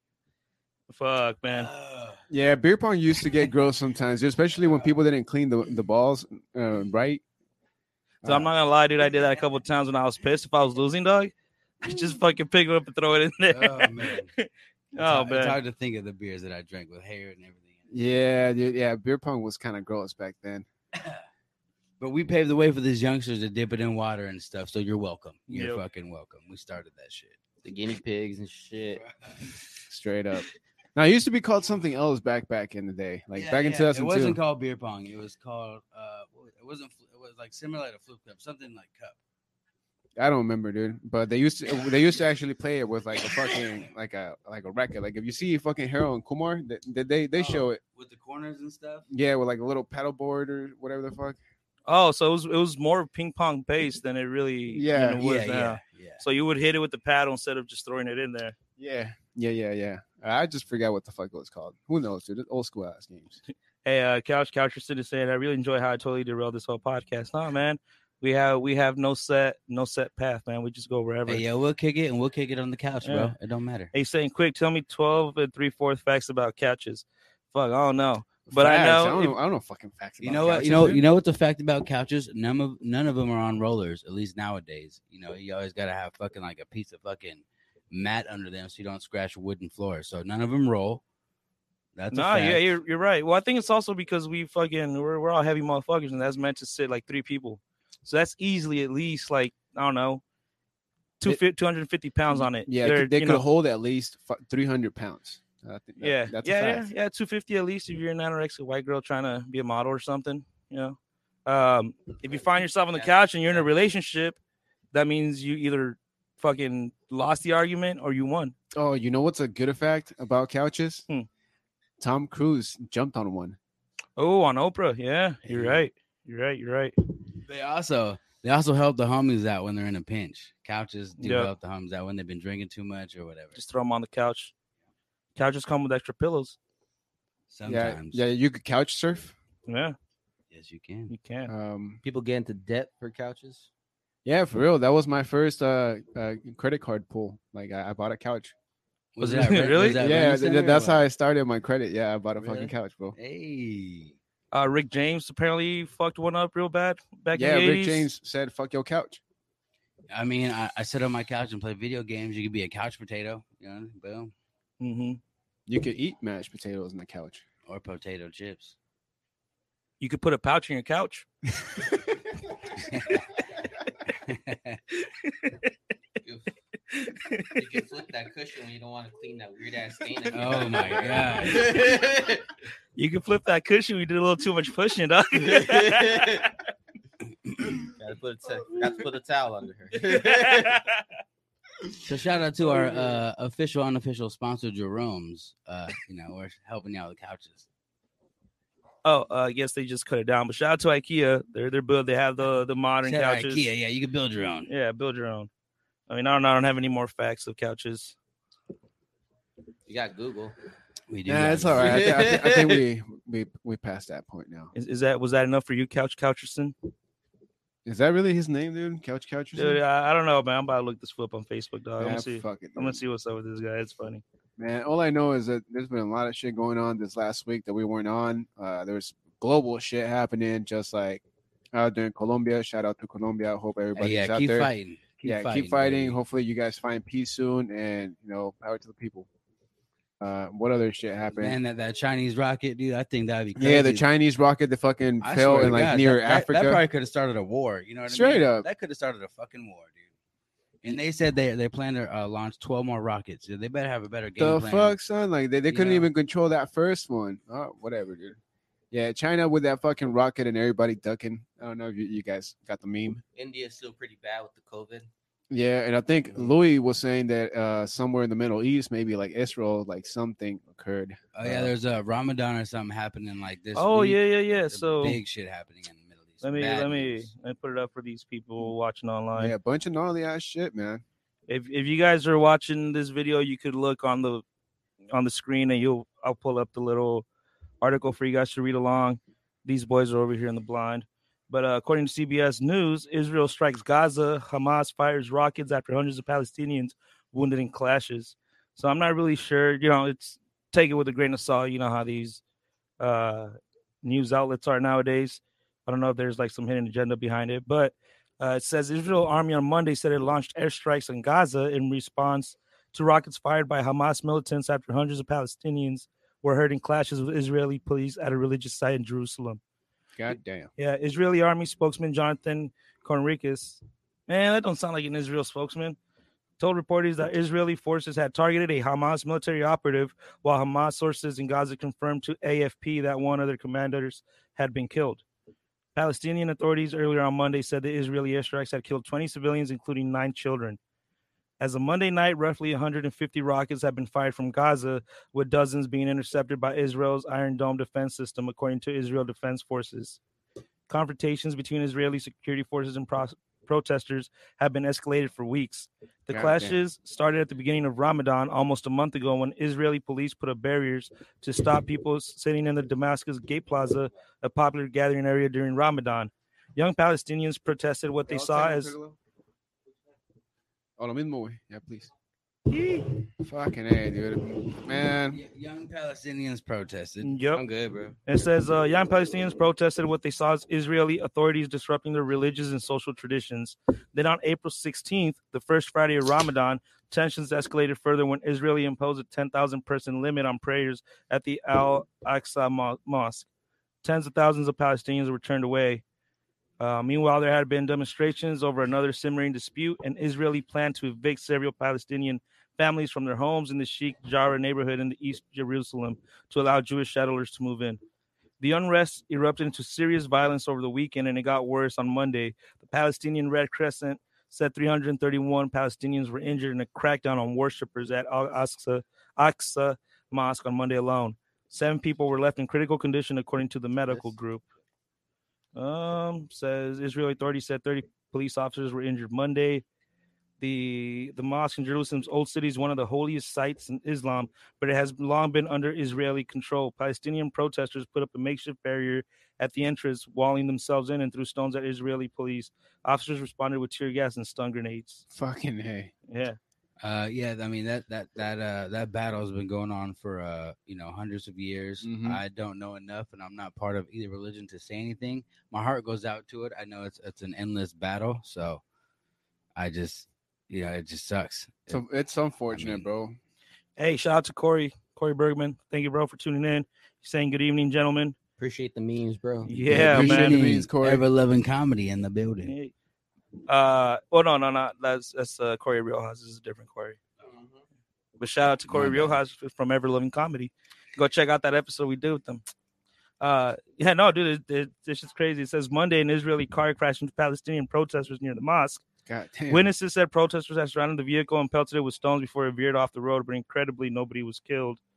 Fuck, man. Ugh. Yeah, beer pong used to get gross sometimes, especially when people didn't clean the, the balls uh, right. So I'm not gonna lie, dude. I did that a couple times when I was pissed. If I was losing, dog, I just fucking pick it up and throw it in there. Oh man. It's Oh, hard, man. it's hard to think of the beers that I drank with hair and everything. Yeah, dude, yeah, beer pong was kind of gross back then. But we paved the way for these youngsters to dip it in water and stuff. So you're welcome. You're Yep. fucking welcome. We started that shit. the guinea pigs and shit. Straight up. Now it used to be called something else back back in the day, like Yeah, back in yeah. 2002. It wasn't called beer pong. It was called. uh It wasn't. It was like similar to flip cup, something like cup. I don't remember, dude. But they used to they used to actually play it with like a fucking like a like a record. Like if you see fucking Harold and Kumar, they they, they, they Oh. show it. with the corners and stuff. Yeah, with like a little paddle board or whatever the fuck. Oh, so it was it was more ping pong based than it really Yeah, you know, was yeah, now. yeah, yeah. So you would hit it with the paddle instead of just throwing it in there. Yeah, yeah, yeah, yeah. I just forgot what the fuck it was called. Who knows, dude? Old school ass games. Hey, uh, Couch Coucherson is saying I really enjoy how I totally derailed this whole podcast. Nah, man, we have we have no set no set path, man. We just go wherever. Hey, yeah, we'll kick it and we'll kick it on the couch, Yeah. bro. It don't matter. He's saying, quick, tell me twelve and three fourth facts about couches. Fuck, I don't know, but I know. I don't, if- know, I don't know fucking facts. You know what? You know. dude. You know what the fact about couches? None of none of them are on rollers. At least nowadays. You know, you always gotta have fucking like a piece of fucking mat under them so you don't scratch wooden floor. So none of them roll. That's a Nah, yeah, you're you're right. Well, I think it's also because we fucking we're we're all heavy motherfuckers, and that's meant to sit like three people. So that's easily at least like I don't know, two It- two hundred fifty pounds on it. Yeah, They're, they could know, hold at least three hundred pounds. I think that- yeah, that's yeah, a yeah, fact. yeah, two fifty at least if you're an anorexic white girl trying to be a model or something. You know, um, if you find yourself on the couch and you're in a relationship, that means you either fucking lost the argument or you won. Oh, you know what's a good effect about couches? Hmm. Tom Cruise jumped on one. Oh, on Oprah, yeah, you're Hey. right, you're right, you're right. They also they also help the homies out when they're in a pinch. Couches do Yeah. help the homies out when they've been drinking too much or whatever. Just throw them on the couch. Couches come with extra pillows. Sometimes, Yeah, yeah, you could couch surf. Yeah, yes, you can. you can. Um, People get into debt for couches. yeah, for real. That was my first uh, uh credit card pull. Like I, I bought a couch. Was it that re- really? was that yeah, Rent th- that's how I started my credit. Yeah, I bought a Really? fucking couch, bro. Hey, Uh, Rick James apparently fucked one up real bad back Yeah, in the 80s. Rick James said, "Fuck your couch." I mean, I, I sit on my couch and play video games. You could be a couch potato, you know, boom, hmm You could eat mashed potatoes on the couch. or potato chips. You could put a pouch in your couch. You can flip that cushion when you don't want to clean that weird ass stain. Oh my god! You can flip that cushion. We did a little too much pushing, dog. Gotta put a t- got to put a towel under her. So shout out to our uh, official, unofficial sponsor, Jerome's. Uh, you know, we're helping you out with couches. oh, uh, I guess they just cut it down. But shout out to IKEA. They're they're build. They have the the modern Shout couches. IKEA, yeah, you can build your own. Yeah, build your own. I mean, I don't, I don't have any more facts of couches. You got Google. We do. Yeah, it's all right. I, it. I, thi- I think we we we passed that point now. Is, is that was that enough for you, Couch Coucherson? Is that really his name, dude? Couch couch. or Dude, something? I, I don't know, man. I'm about to look this flip on Facebook, dog. I'm gonna see. fuck it. I'm gonna see what's up with this guy. It's funny. Man, all I know is that there's been a lot of shit going on this last week that we weren't on. Uh, there's global shit happening, just like out there in Colombia. Shout out to Colombia. I hope Hey, everybody's yeah, out keep there. fighting. Keep yeah, fighting, keep fighting. baby. Hopefully, you guys find peace soon, and you know, power to the people. Uh, what other shit happened? Man, that, that Chinese rocket, dude, I think that'd be crazy. yeah, the Chinese rocket, the fucking I fell in like God, near that, that- Africa. That, probably could have started a war. You know what I Straight up. That could have started a fucking war, dude. And they said they they plan to uh, launch 12 more rockets. They better have a better game the plan. fuck, son? Like they, they couldn't know? even control that first one. Oh, whatever, dude. Yeah, China with that fucking rocket and everybody ducking. I don't know if you, you guys got the meme. India's still pretty bad with the COVID. Yeah, and I think Louis was saying that uh somewhere in the Middle East, maybe like Israel, like something occurred. Oh yeah, Uh, there's a Ramadan or something happening like this. Oh week. yeah, yeah, yeah. There's So big shit happening in the Middle East. Let me Bad let me news. let me put it up for these people watching online. Yeah, a bunch of gnarly ass shit, man. If if you guys are watching this video, you could look on the on the screen and you'll I'll pull up the little article for you guys to read along. These boys are over here in the blind. But uh, according to CBS News, Israel strikes Gaza. Hamas fires rockets after hundreds of Palestinians wounded in clashes. So I'm not really sure. You know, it's take it with a grain of salt. You know how these uh, news outlets are nowadays. I don't know if there's like some hidden agenda behind it, but uh, it says Israel army on Monday said it launched airstrikes on Gaza in response to rockets fired by Hamas militants after hundreds of Palestinians were hurt in clashes with Israeli police at a religious site in Jerusalem. God damn. Yeah, Israeli army spokesman Jonathan Conricus. Man, that don't sound like an Israel spokesman. Told reporters that Israeli forces had targeted a Hamas military operative, while Hamas sources in Gaza confirmed to AFP that one of their commanders had been killed. Palestinian authorities earlier on Monday said the Israeli airstrikes had killed 20 civilians, including nine children. As of Monday night, roughly 150 rockets have been fired from Gaza, with dozens being intercepted by Israel's Iron Dome defense system, according to Israel Defense Forces. Confrontations between Israeli security forces and pro- protesters have been escalated for weeks. The Goddamn. clashes started at the beginning of Ramadan almost a month ago when Israeli police put up barriers to stop people sitting in the Damascus Gate Plaza, a popular gathering area during Ramadan. Young Palestinians protested what they saw as Oh, lo mismo, güey. Yeah, please. Fucking A, dude. Man. Young Palestinians protested. Yep. I'm good, bro. It says uh, young Palestinians protested what they saw as Israeli authorities disrupting their religious and social traditions. Then on April 16th, the first Friday of Ramadan, tensions escalated further when Israeli imposed a 10,000 person limit on prayers at the Al Aqsa Mosque. Tens of thousands of Palestinians were turned away. Uh, meanwhile, there had been demonstrations over another simmering dispute, and Israeli planned to evict several Palestinian families from their homes in the Sheikh Jarrah neighborhood in the East Jerusalem to allow Jewish settlers to move in. The unrest erupted into serious violence over the weekend and it got worse on Monday. The Palestinian Red Crescent said 331 Palestinians were injured in a crackdown on worshippers at Al Aqsa, Aqsa Mosque on Monday alone. Seven people were left in critical condition, according to the medical group. Um, says Israeli authorities said 30 police officers were injured Monday. The the mosque in Jerusalem's old city is one of the holiest sites in Islam, but it has long been under Israeli control. Palestinian protesters put up a makeshift barrier at the entrance, walling themselves in and threw stones at Israeli police. Officers responded with tear gas and stun grenades. Fucking A. Yeah, Uh, yeah, I mean that that that uh that battle has been going on for uh you know hundreds of years. Mhm. I don't know enough, and I'm not part of either religion to say anything. My heart goes out to it. I know it's it's an endless battle, so I just you know it just sucks. So it's unfortunate, mean- bro. Hey, shout out to Corey, Corey Bergman. Thank you, bro, for tuning in. Saying good evening, gentlemen. Appreciate the memes, bro. Yeah, appreciate man. the means, Corey. Ever loving comedy in the building. Hey. Uh, oh no, no, no. That's that's uh, Corey Riojas. This is a different Corey. But shout out to Corey bad. Riojas from Ever Loving Comedy. Go check out that episode we did with them. Uh, yeah, no, dude, it, it, this is crazy. It says Monday an Israeli car crashed into Palestinian protesters near the mosque. God damn. Witnesses said protesters had surrounded the vehicle and pelted it with stones before it veered off the road, but incredibly, nobody was killed.